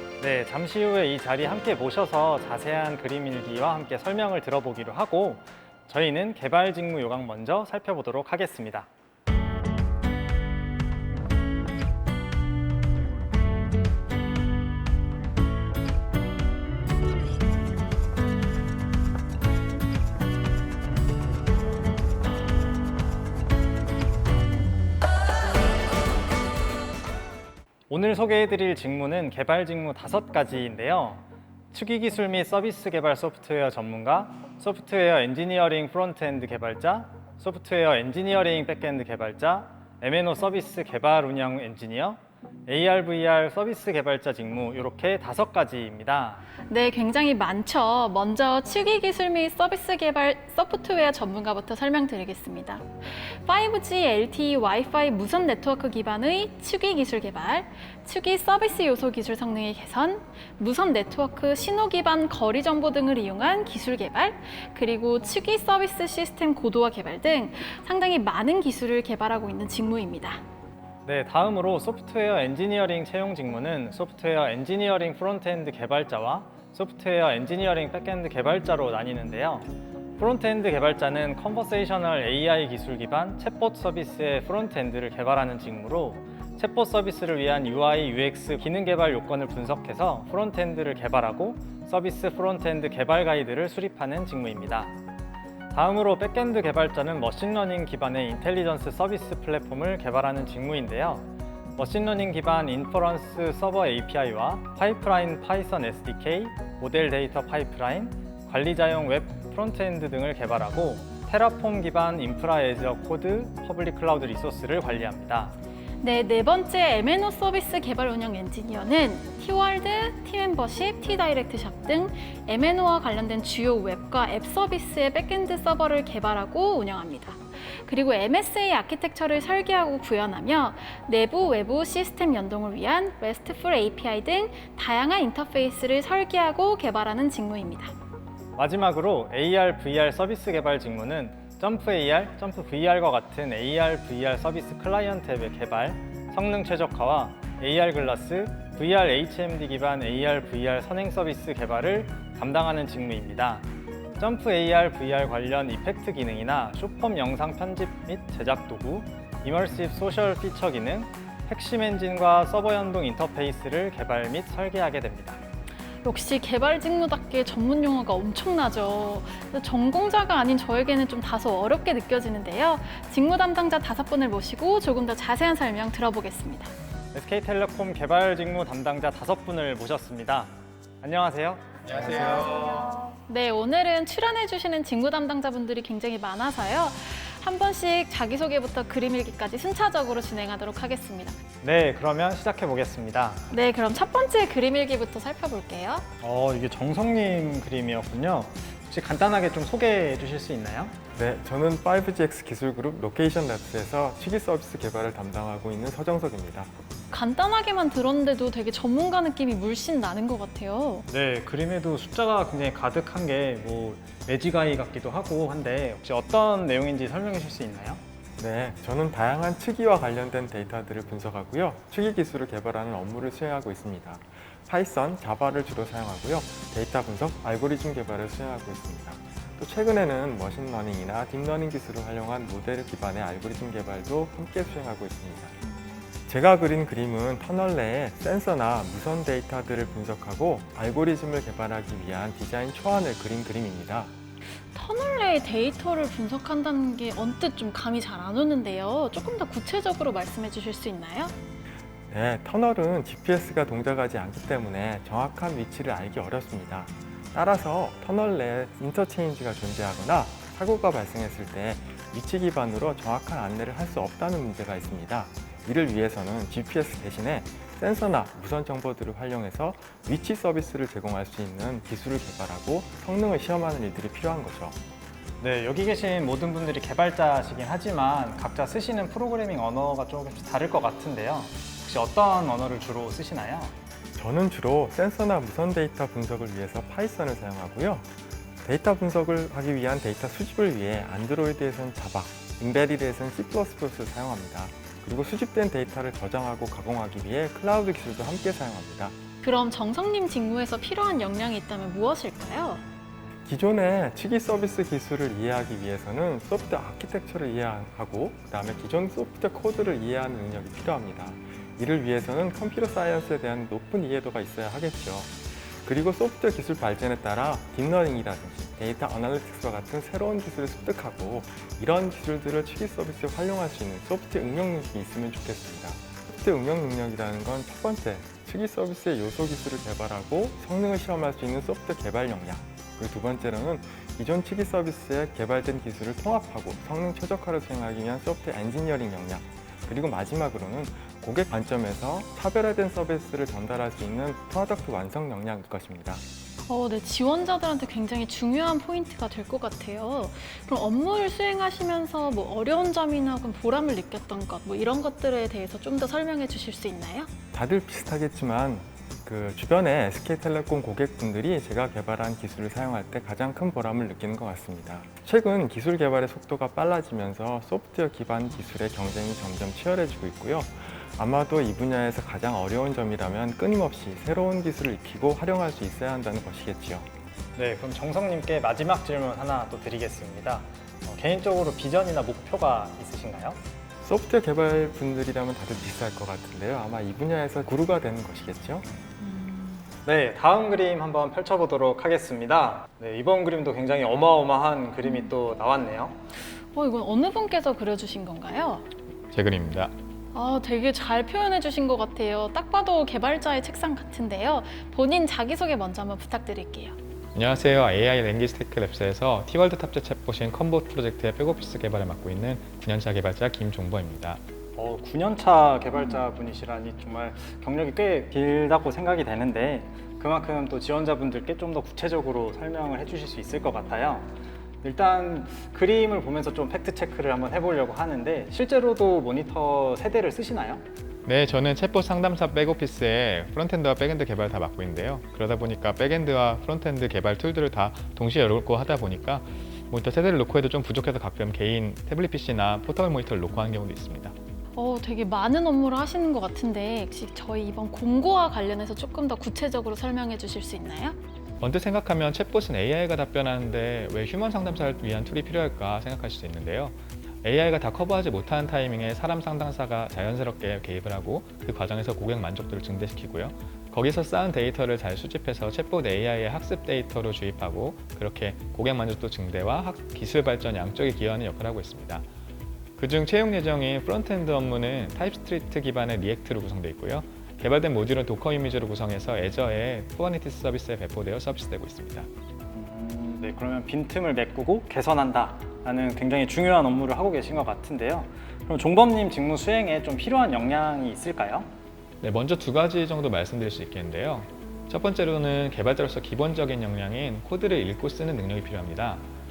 네, 잠시 후에 이 자리 함께 모셔서 자세한 그림 일기와 함께 설명을 들어보기로 하고 저희는 개발 직무 요강 먼저 살펴보도록 하겠습니다. 오늘 소개해드릴 직무는 개발 직무 다섯 가지인데요. 추기 기술 및 서비스 개발 소프트웨어 전문가, 소프트웨어 엔지니어링 프론트엔드 개발자, 소프트웨어 엔지니어링 백엔드 개발자, M&O 서비스 개발 운영 엔지니어, AR, VR 서비스 개발자 직무 이렇게 다섯 가지입니다. 네, 굉장히 많죠. 먼저 추기 기술 및 서비스 개발 소프트웨어 전문가부터 설명드리겠습니다. 5G, LTE, Wi-Fi 무선 네트워크 기반의 추기 기술 개발, 추기 서비스 요소 기술 성능의 개선, 무선 네트워크 신호 기반 거리 정보 등을 이용한 기술 개발, 그리고 추기 서비스 시스템 고도화 개발 등 상당히 많은 기술을 개발하고 있는 직무입니다. 네, 다음으로 소프트웨어 엔지니어링 채용 직무는 소프트웨어 엔지니어링 프론트엔드 개발자와 소프트웨어 엔지니어링 백엔드 개발자로 나뉘는데요. 프론트엔드 개발자는 컨버세이셔널 AI 기술 기반 챗봇 서비스의 프론트엔드를 개발하는 직무로 챗봇 서비스를 위한 UI, UX 기능 개발 요건을 분석해서 프론트엔드를 개발하고 서비스 프론트엔드 개발 가이드를 수립하는 직무입니다. 다음으로 백엔드 개발자는 머신러닝 기반의 인텔리전스 서비스 플랫폼을 개발하는 직무인데요. 머신러닝 기반 인퍼런스 서버 API와 파이프라인 파이썬 SDK, 모델 데이터 파이프라인, 관리자용 웹 프론트엔드 등을 개발하고 테라폼 기반 인프라 에저 코드, 퍼블릭 클라우드 리소스를 관리합니다. 네, 네 번째 M&O 서비스 개발 운영 엔지니어는 티월드, 티멤버십, 티다이렉트샵 등 M&O와 관련된 주요 웹과 앱 서비스의 백엔드 서버를 개발하고 운영합니다. 그리고 MSA 아키텍처를 설계하고 구현하며 내부 외부 시스템 연동을 위한 RESTful API 등 다양한 인터페이스를 설계하고 개발하는 직무입니다. 마지막으로 AR, VR 서비스 개발 직무는 점프 AR, 점프 VR과 같은 AR, VR 서비스 클라이언트 앱의 개발, 성능 최적화와 AR 글라스, VR HMD 기반 AR, VR 선행 서비스 개발을 담당하는 직무입니다. 점프 AR, VR 관련 이펙트 기능이나 쇼폼 영상 편집 및 제작 도구, 이머시브 소셜 피처 기능, 핵심 엔진과 서버 연동 인터페이스를 개발 및 설계하게 됩니다. 역시 개발 직무답게 전문 용어가 엄청나죠. 전공자가 아닌 저에게는 좀 다소 어렵게 느껴지는데요. 직무 담당자 다섯 분을 모시고 조금 더 자세한 설명 들어보겠습니다. SK텔레콤 개발 직무 담당자 다섯 분을 모셨습니다. 안녕하세요. 네, 오늘은 출연해 주시는 직무 담당자분들이 굉장히 많아서요. 한 번씩 자기소개부터 그림 일기까지 순차적으로 진행하도록 하겠습니다. 네, 그러면 시작해 보겠습니다. 네, 그럼 첫 번째 그림 일기부터 살펴볼게요. 어, 이게 정성님 그림이었군요. 혹시 간단하게 좀 소개해 주실 수 있나요? 네, 저는 5GX 기술그룹 로케이션 랩스에서 취기 서비스 개발을 담당하고 있는 서정석입니다. 간단하게만 들었는데도 되게 전문가 느낌이 물씬 나는 것 같아요. 네, 그림에도 숫자가 굉장히 가득한 게 뭐 매지가이 같기도 하고 한데 혹시 어떤 내용인지 설명해 주실 수 있나요? 네, 저는 다양한 취기와 관련된 데이터들을 분석하고요. 취기 기술을 개발하는 업무를 수행하고 있습니다. 파이썬, 자바를 주로 사용하고요. 데이터 분석, 알고리즘 개발을 수행하고 있습니다. 또 최근에는 머신러닝이나 딥러닝 기술을 활용한 모델 기반의 알고리즘 개발도 함께 수행하고 있습니다. 제가 그린 그림은 터널 내에 센서나 무선 데이터들을 분석하고 알고리즘을 개발하기 위한 디자인 초안을 그린 그림입니다. 터널 내의 데이터를 분석한다는 게 언뜻 좀 감이 잘 안 오는데요. 조금 더 구체적으로 말씀해 주실 수 있나요? 네, 터널은 GPS가 동작하지 않기 때문에 정확한 위치를 알기 어렵습니다. 따라서 터널 내에 인터체인지가 존재하거나 사고가 발생했을 때 위치 기반으로 정확한 안내를 할 수 없다는 문제가 있습니다. 이를 위해서는 GPS 대신에 센서나 무선 정보들을 활용해서 위치 서비스를 제공할 수 있는 기술을 개발하고 성능을 시험하는 일들이 필요한 거죠. 네, 여기 계신 모든 분들이 개발자시긴 하지만 각자 쓰시는 프로그래밍 언어가 조금씩 다를 것 같은데요. 혹시 어떤 언어를 주로 쓰시나요? 저는 주로 센서나 무선 데이터 분석을 위해서 파이썬을 사용하고요. 데이터 분석을 하기 위한 데이터 수집을 위해 안드로이드에서는 자바, 인베리드에서는 C++를 사용합니다. 그리고 수집된 데이터를 저장하고 가공하기 위해 클라우드 기술도 함께 사용합니다. 그럼 정성님 직무에서 필요한 역량이 있다면 무엇일까요? 기존의 치기 서비스 기술을 이해하기 위해서는 소프트 아키텍처를 이해하고 그다음에 기존 소프트 코드를 이해하는 능력이 필요합니다. 이를 위해서는 컴퓨터 사이언스에 대한 높은 이해도가 있어야 하겠죠. 그리고 소프트웨어 기술 발전에 따라 딥러닝이라든지 데이터 어널리틱스와 같은 새로운 기술을 습득하고 이런 기술들을 치기 서비스에 활용할 수 있는 소프트 응용 능력이 있으면 좋겠습니다. 소프트 응용 능력이라는 건 첫 번째, 치기 서비스의 요소 기술을 개발하고 성능을 시험할 수 있는 소프트 개발 역량. 그리고 두 번째로는 기존 치기 서비스에 개발된 기술을 통합하고 성능 최적화를 수행하기 위한 소프트 엔지니어링 역량. 그리고 마지막으로는 고객 관점에서 차별화된 서비스를 전달할 수 있는 프로덕트 완성 역량일 것입니다. 어, 네, 지원자들한테 굉장히 중요한 포인트가 될 것 같아요. 그럼 업무를 수행하시면서 뭐 어려운 점이나 혹은 보람을 느꼈던 것, 뭐 이런 것들에 대해서 좀 더 설명해 주실 수 있나요? 다들 비슷하겠지만 그 주변의 SK텔레콤 고객분들이 제가 개발한 기술을 사용할 때 가장 큰 보람을 느끼는 것 같습니다. 최근 기술 개발의 속도가 빨라지면서 소프트웨어 기반 기술의 경쟁이 점점 치열해지고 있고요. 아마도 이 분야에서 가장 어려운 점이라면 끊임없이 새로운 기술을 익히고 활용할 수 있어야 한다는 것이겠지요. 네, 그럼 정성님께 마지막 질문 하나 또 드리겠습니다. 어, 개인적으로 비전이나 목표가 있으신가요? 소프트웨어 개발 분들이라면 다들 비슷할 것 같은데요. 아마 이 분야에서 구루가 되는 것이겠죠. 네, 다음 그림 한번 펼쳐보도록 하겠습니다. 네, 이번 그림도 굉장히 어마어마한 그림이 또 나왔네요. 어, 이건 어느 분께서 그려주신 건가요? 제 그림입니다. 아, 되게 잘 표현해 주신 것 같아요. 딱 봐도 개발자의 책상 같은데요. 본인 자기소개 먼저 한번 부탁드릴게요. 안녕하세요. AI 랭귀지 테크 랩스에서 티월드 탑재 챗봇인 컴보 프로젝트의 백오피스 개발을 맡고 있는 9년차 개발자 김종보입니다. 어, 9년차 개발자 분이시라니 정말 경력이 꽤 길다고 생각이 되는데 그만큼 또 지원자분들께 좀 더 구체적으로 설명을 해주실 수 있을 것 같아요. 일단 그림을 보면서 좀 팩트 체크를 한번 해보려고 하는데 실제로도 모니터 세대를 쓰시나요? 네, 저는 챗봇 상담사 백오피스에 프론트엔드와 백엔드 개발 다 맡고 있는데요. 그러다 보니까 백엔드와 프론트엔드 개발 툴들을 다 동시에 열고 하다 보니까 모니터 세대를 놓고 해도 좀 부족해서 가끔 개인 태블릿 PC나 포터블 모니터를 놓고 하는 경우도 있습니다. 어, 되게 많은 업무를 하시는 것 같은데 혹시 저희 이번 공고와 관련해서 조금 더 구체적으로 설명해 주실 수 있나요? 언뜻 생각하면 챗봇은 AI가 답변하는데 왜 휴먼 상담사를 위한 툴이 필요할까 생각하실 수 있는데요. AI가 다 커버하지 못하는 타이밍에 사람 상담사가 자연스럽게 개입을 하고 그 과정에서 고객 만족도를 증대시키고요. 거기서 쌓은 데이터를 잘 수집해서 챗봇 AI의 학습 데이터로 주입하고 그렇게 고객 만족도 증대와 학- 기술 발전 양쪽에 기여하는 역할을 하고 있습니다. 그중 채용 예정인 프론트엔드 업무는 타입스크립트 기반의 리액트로 구성되어 있고요. 개발된 모듈은 도커 이미지로 구성해서 애저의 쿠버네티스 서비스에 배포되어 서비스되고 있습니다. 음, 네, 그러면 빈틈을 메꾸고 개선한다라는 굉장히 중요한 업무를 하고 계신 것 같은데요. 그럼 종범님 직무 수행에 좀 필요한 역량이 있을까요? 네, 먼저 두 가지 정도 말씀드릴 수 있겠는데요. 첫 번째로는 개발자로서 기본적인 역량인 코드를 읽고 쓰는 능력이 필요합니다.